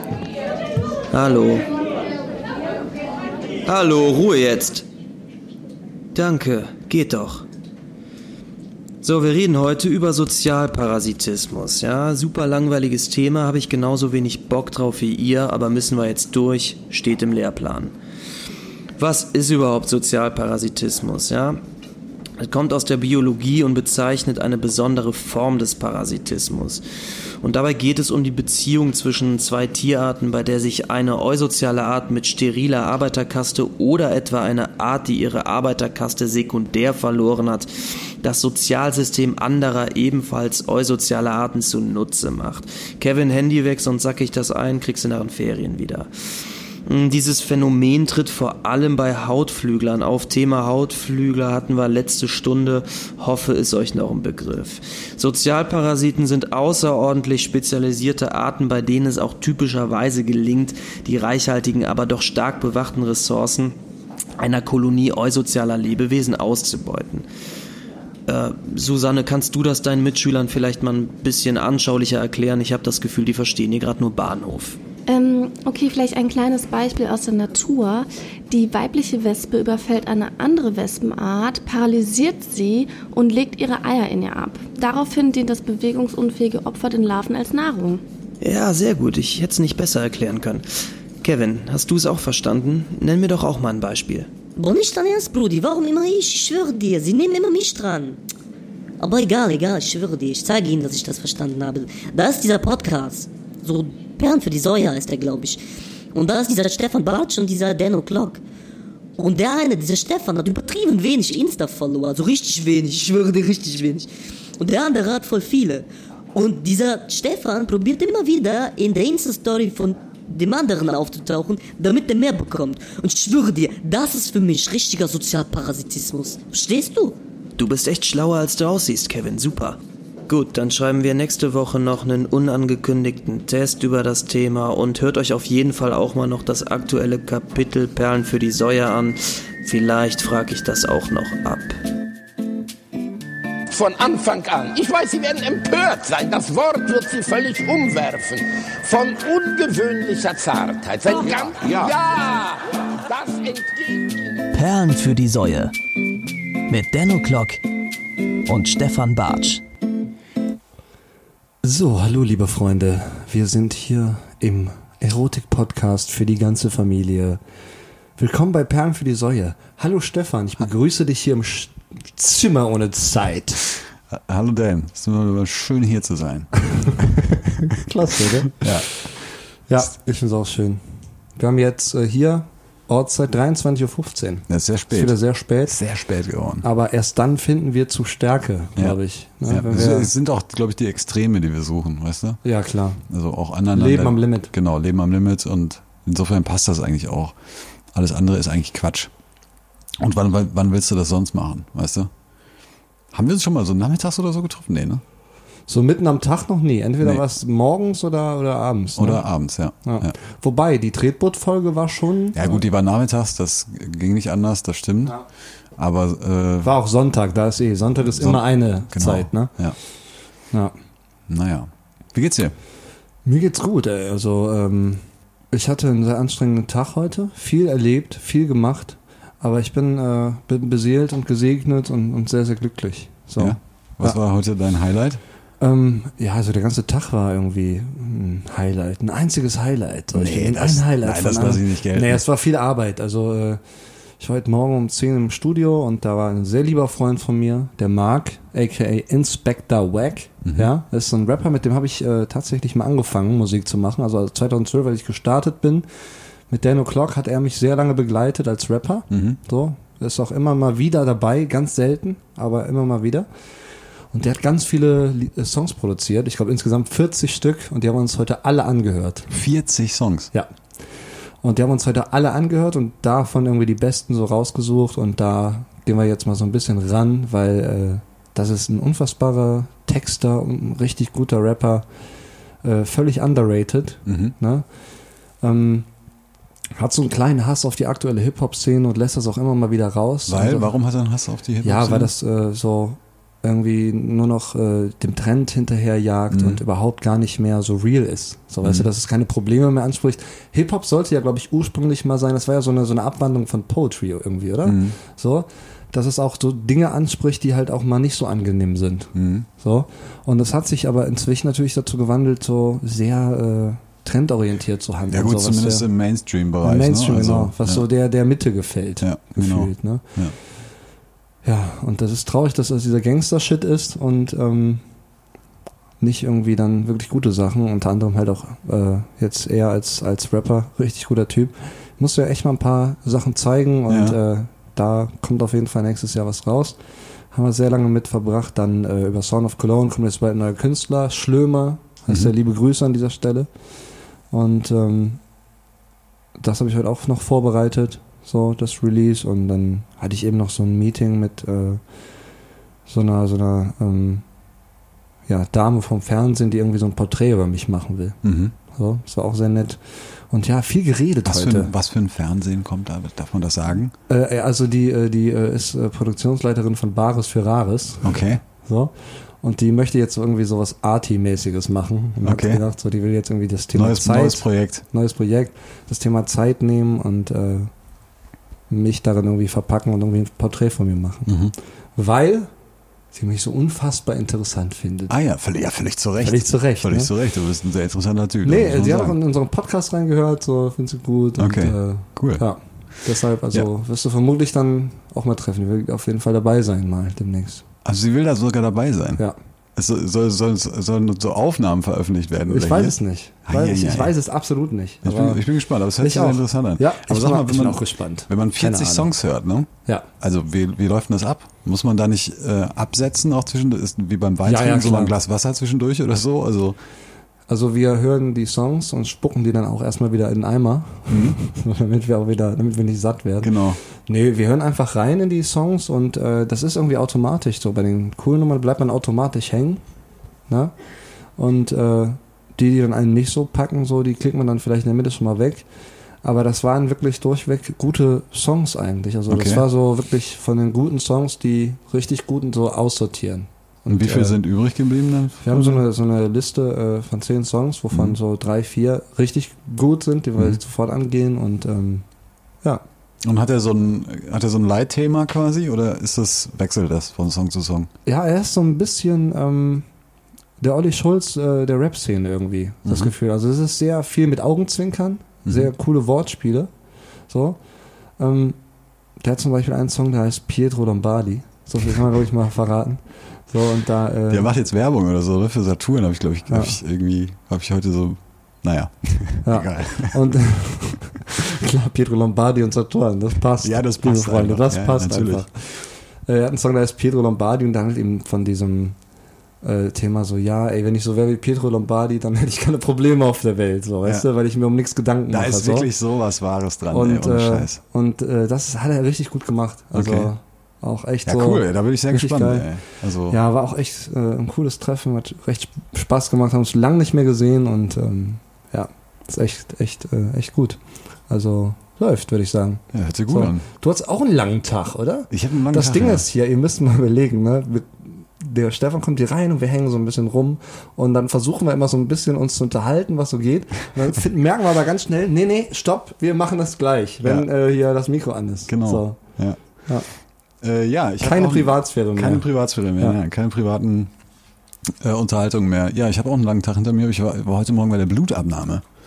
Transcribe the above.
Hallo. Hallo, Ruhe jetzt. Danke, geht doch. So, wir reden heute über Sozialparasitismus. Ja, super langweiliges Thema, habe ich genauso wenig Bock drauf wie ihr, aber müssen wir jetzt durch, steht im Lehrplan. Was ist überhaupt Sozialparasitismus? Ja, es kommt aus der Biologie und bezeichnet eine besondere Form des Parasitismus. Und dabei geht es um die Beziehung zwischen zwei Tierarten, bei der sich eine eusoziale Art mit steriler Arbeiterkaste oder etwa eine Art, die ihre Arbeiterkaste sekundär verloren hat, das Sozialsystem anderer ebenfalls eusozialer Arten zunutze macht. Kevin Handy weg, sonst sack ich das ein, kriegst du nach den Ferien wieder. Ähm, Dieses Phänomen tritt vor allem bei Hautflüglern auf. Thema Hautflügler hatten wir letzte Stunde, hoffe ist euch noch ein Begriff. Sozialparasiten sind außerordentlich spezialisierte Arten, bei denen es auch typischerweise gelingt, die reichhaltigen, aber doch stark bewachten Ressourcen einer Kolonie eusozialer Lebewesen auszubeuten. Äh, Susanne, kannst du das deinen Mitschülern vielleicht mal ein bisschen anschaulicher erklären? Ich habe das Gefühl, die verstehen hier gerade nur Bahnhof Ähm, okay, vielleicht ein kleines Beispiel aus der Natur. Die weibliche Wespe überfällt eine andere Wespenart, paralysiert sie und legt ihre Eier in ihr ab. Daraufhin dient das bewegungsunfähige Opfer den Larven als Nahrung. Ja, sehr gut. Ich hätte es nicht besser erklären können. Kevin, hast du es auch verstanden? Nenn mir doch auch mal ein Beispiel. Boah, nicht dein Ernst, Brudi. Warum immer ich? Ich schwöre dir, sie nehmen immer mich dran. Aber egal, egal, ich schwöre dir, ich zeige Ihnen, dass ich das verstanden habe. Da ist dieser Podcast. So Perlen für die Säue heißt er, glaube ich. Und da ist dieser Stefan Bartsch und dieser Dano Clock. Und der eine, dieser Stefan, hat übertrieben wenig Insta-Follower, so richtig wenig, ich schwöre dir, richtig wenig. Und der andere hat voll viele. Und dieser Stefan probiert immer wieder in der Insta-Story von dem anderen aufzutauchen, damit er mehr bekommt. Und ich schwöre dir, das ist für mich richtiger Sozialparasitismus. Verstehst du? Du bist echt schlauer, als du aussiehst, Kevin, super. Gut, dann schreiben wir nächste Woche noch einen unangekündigten Test über das Thema und hört euch auf jeden Fall auch mal noch das aktuelle Kapitel Perlen für die Säue an. Vielleicht frage ich das auch noch ab. Von Anfang an. Ich weiß, Sie werden empört sein. Das Wort wird Sie völlig umwerfen. Von ungewöhnlicher Zartheit. Sein ganz ja. ja, das entgeht. Perlen für die Säue. Mit Denno Klock und Stefan Bartsch. So, hallo liebe Freunde. Wir sind hier im Erotik-Podcast für die ganze Familie. Willkommen bei Perlen für die Säue. Hallo Stefan, ich begrüße dich hier im Sch Zimmer ohne Zeit. Hallo Dan, es ist immer schön hier zu sein. Klasse, oder? Ja. Ja, ich finde es auch schön. Wir haben jetzt äh, hier Ortszeit 23.15 Uhr. Das ist sehr spät. Ist wieder sehr spät. Sehr spät geworden. Aber erst dann finden wir zu Stärke, Ja. glaube ich. Ne, Ja, wenn es wir- es sind auch, glaube ich, die Extreme, die wir suchen, weißt du? ja, klar. Also auch aneinander. Leben am Limit. Genau, Leben am Limit und insofern passt das eigentlich auch. Alles andere ist eigentlich Quatsch. Und wann, wann, wann willst du das sonst machen, weißt du? Haben wir uns schon mal so nachmittags oder so getroffen? Nee, ne? So mitten am Tag noch nie. Entweder Nee. war es morgens oder, oder abends. Oder ne? abends, ja. ja. ja. Wobei, die Tretboot-Folge war schon. Ja gut, die war nachmittags, das ging nicht anders, das stimmt. Aber äh, War auch Sonntag, da ist eh. Sonntag ist Son- immer eine genau. Zeit, ne? Ja. Ja. Naja. Wie geht's dir? Mir geht's gut, ey. Also, ähm, ich hatte einen sehr anstrengenden Tag heute, viel erlebt, viel gemacht, aber ich bin, äh, bin beseelt und gesegnet und, und sehr, sehr glücklich. So. Ja? Was war heute dein Highlight? Ähm, ja, also der ganze Tag war irgendwie ein Highlight, ein einziges Highlight. So, ich Nee, bin das- ein Highlight nein, von das einem- lass ich nicht gelten. Nee, es war viel Arbeit. Also äh, ich war heute Morgen um 10 im Studio und da war ein sehr lieber Freund von mir, der Mark, a.k.a. Inspector Wack. Mhm. Ja, das ist so ein Rapper, mit dem habe ich äh, tatsächlich mal angefangen, Musik zu machen. Also 2012, als ich gestartet bin, mit Dan O'Clock hat er mich sehr lange begleitet als Rapper. Mhm. So, ist auch immer mal wieder dabei, ganz selten, aber immer mal wieder. Und der hat ganz viele Li- äh, Songs produziert. Ich glaube insgesamt 40 Stück und die haben wir uns heute alle angehört. 40 Songs. Ja. Und die haben wir uns heute alle angehört und davon irgendwie die besten so rausgesucht und da gehen wir jetzt mal so ein bisschen ran, weil äh, das ist ein unfassbarer Texter und ein richtig guter Rapper. Äh, völlig underrated. Mhm. Ne? Ähm, hat so einen kleinen Hass auf die aktuelle Hip-Hop-Szene und lässt das auch immer mal wieder raus. Weil, Also- ne? warum hat er einen Hass auf die Hip-Hop? ja, weil das äh, so irgendwie nur noch äh, dem Trend Mhm. hinterherjagt und überhaupt gar nicht mehr so real ist. So weißt du, dass es keine Probleme mehr anspricht. Hip-Hop sollte ja, glaube ich, ursprünglich mal sein, das war ja so eine, so eine Abwandlung von Poetry irgendwie, oder? Mhm. So, dass es auch so Dinge anspricht, die halt auch mal nicht so angenehm sind. Mhm. So. Und das hat sich aber inzwischen natürlich dazu gewandelt, so sehr äh, trendorientiert zu handeln. Ja gut, so, was zumindest der- im Mainstream-Bereich. Mainstream, ne? also, genau. Was ja. so der, der Mitte gefällt, Ja, genau. gefühlt. Ne? Ja. und das ist traurig, dass das dieser Gangster-Shit ist und ähm, nicht irgendwie dann wirklich gute Sachen, unter anderem halt auch äh, jetzt eher als, als Rapper, richtig guter Typ. Musst du ja echt mal ein paar Sachen zeigen und Ja. äh, da kommt auf jeden Fall nächstes Jahr was raus. Haben wir sehr lange mit verbracht. Dann äh, über Sound of Cologne kommt jetzt bald ein neuer Künstler, Schlömer. Heißt ja liebe Grüße an dieser Stelle. Und ähm, das habe ich heute auch noch vorbereitet, so das Release. Und dann hatte ich eben noch so ein Meeting mit äh, so einer, so einer ähm, ja, Dame vom Fernsehen, die irgendwie so ein Porträt über mich machen will. Mhm. So, das war auch sehr nett. Und ja, viel geredet Was, für heute. ein, was für ein Fernsehen kommt da? Darf man das sagen? Äh, ja, also die, äh, die äh, ist äh, Produktionsleiterin von Bares für Rares. Okay. So. Und die möchte jetzt irgendwie sowas Arty-mäßiges machen. Und Okay. hat gedacht, so, die will jetzt irgendwie das Thema Neues, Zeit, neues Projekt. neues Projekt, das Thema Zeit nehmen und äh, mich darin irgendwie verpacken und irgendwie ein Porträt von mir machen. Mhm. Weil sie mich so unfassbar interessant findet. Ah ja, völlig, ja, völlig zu Recht. Völlig zu Recht, Völlig ne? zu Recht. Du bist ein sehr interessanter Typ. das muss nee, man sie hat auch sagen. in unseren Podcast reingehört, so findet sie gut. Okay, Und, äh, cool. Ja, deshalb, also wirst du vermutlich dann auch mal treffen. Die wird auf jeden Fall dabei sein, mal demnächst. Also sie will da sogar dabei sein. Ja. Es soll, soll, soll, sollen so Aufnahmen veröffentlicht werden? Ich oder weiß hier? es nicht. Ah, Weil ja, ich, ja, ich ja. weiß es absolut nicht. Ich aber bin, ich bin gespannt, aber es hört mich sich auch. sehr interessant an. Ja, aber ich sag bin mal, auch- wenn ich bin man, auch gespannt. Wenn man Keine 40 Ahnung. Songs hört, ne? Ja. Also wie, wie läuft denn das ab? Muss man da nicht äh, absetzen auch zwischendurch? Ist wie beim Wein Ja, ja, trinken, so mal ein klar. Glas Wasser zwischendurch oder so? Also Also wir hören die Songs und spucken die dann auch erstmal wieder in den Eimer, Mhm. damit wir auch wieder, damit wir nicht satt werden. Genau. Nee, wir hören einfach rein in die Songs und äh, das ist irgendwie automatisch so. Bei den coolen Nummern bleibt man automatisch hängen. Ne? Und äh, die, die dann einen nicht so packen, so, die klickt man dann vielleicht in der Mitte schon mal weg. Aber das waren wirklich durchweg gute Songs eigentlich. Also Okay. das war so wirklich von den guten Songs, die richtig guten so aussortieren. und wie viel äh, sind übrig geblieben dann? wir haben so eine, so eine Liste äh, von zehn Songs, Mhm. wovon so drei, vier richtig gut sind, die wir jetzt sofort angehen und ähm, ja. Und hat er so ein hat er so ein Leitthema quasi oder ist das wechselt das von Song zu Song? Ja, er ist so ein bisschen ähm, der Olli Schulz äh, der Rap-Szene irgendwie, das Gefühl. Also es ist sehr viel mit Augenzwinkern, sehr coole Wortspiele. So. Ähm, der hat zum Beispiel einen Song, der heißt Pietro Lombardi. So viel kann man, glaube ich, mal verraten. So, und da, äh, Der macht jetzt Werbung oder so, ne? Für Saturn habe ich glaube ich, glaub Ja. ich irgendwie habe ich heute so naja, Ja. egal. Und klar, Pietro Lombardi und Saturn, das passt. Ja, das liebe passt Freunde, einfach. das Ja, passt natürlich. einfach. Äh, Er hat einen Song, da ist Pietro Lombardi und handelt eben von diesem äh, Thema so, ja, ey, wenn ich so wäre wie Pietro Lombardi, dann hätte ich keine Probleme auf der Welt, so, weißt Ja. du, weil ich mir um nichts Gedanken Da mache. ist so. wirklich sowas Wahres dran, und ey, ohne äh, Scheiß. und äh, das hat er richtig gut gemacht. Also Okay. auch echt Ja, so. cool, ey, da bin ich sehr richtig gespannt. geil. Ey. Also Ja, war auch echt äh, ein cooles Treffen, hat recht Spaß gemacht, haben uns lange nicht mehr gesehen und ähm, ja, ist echt, echt, äh, echt gut. Also läuft, würde ich sagen. Ja, hört sich gut So. an. Du hattest auch einen langen Tag, oder? Ich hab einen langen das Tag, Ding ja. ist hier, ihr müsst mal überlegen, ne? Mit- Der Stefan kommt hier rein und wir hängen so ein bisschen rum und dann versuchen wir immer so ein bisschen uns zu unterhalten, was so geht. Und dann finden- merken wir aber ganz schnell, nee, nee, stopp, wir machen das gleich, wenn äh, hier das Mikro an ist. Genau. So. Ja. Ja. Äh, ja, ich hab Keine auch- Privatsphäre mehr. Keine Privatsphäre mehr, ja. keine privaten äh, Unterhaltungen mehr. Ja, ich habe auch einen langen Tag hinter mir. Ich war, war heute Morgen bei der Blutabnahme.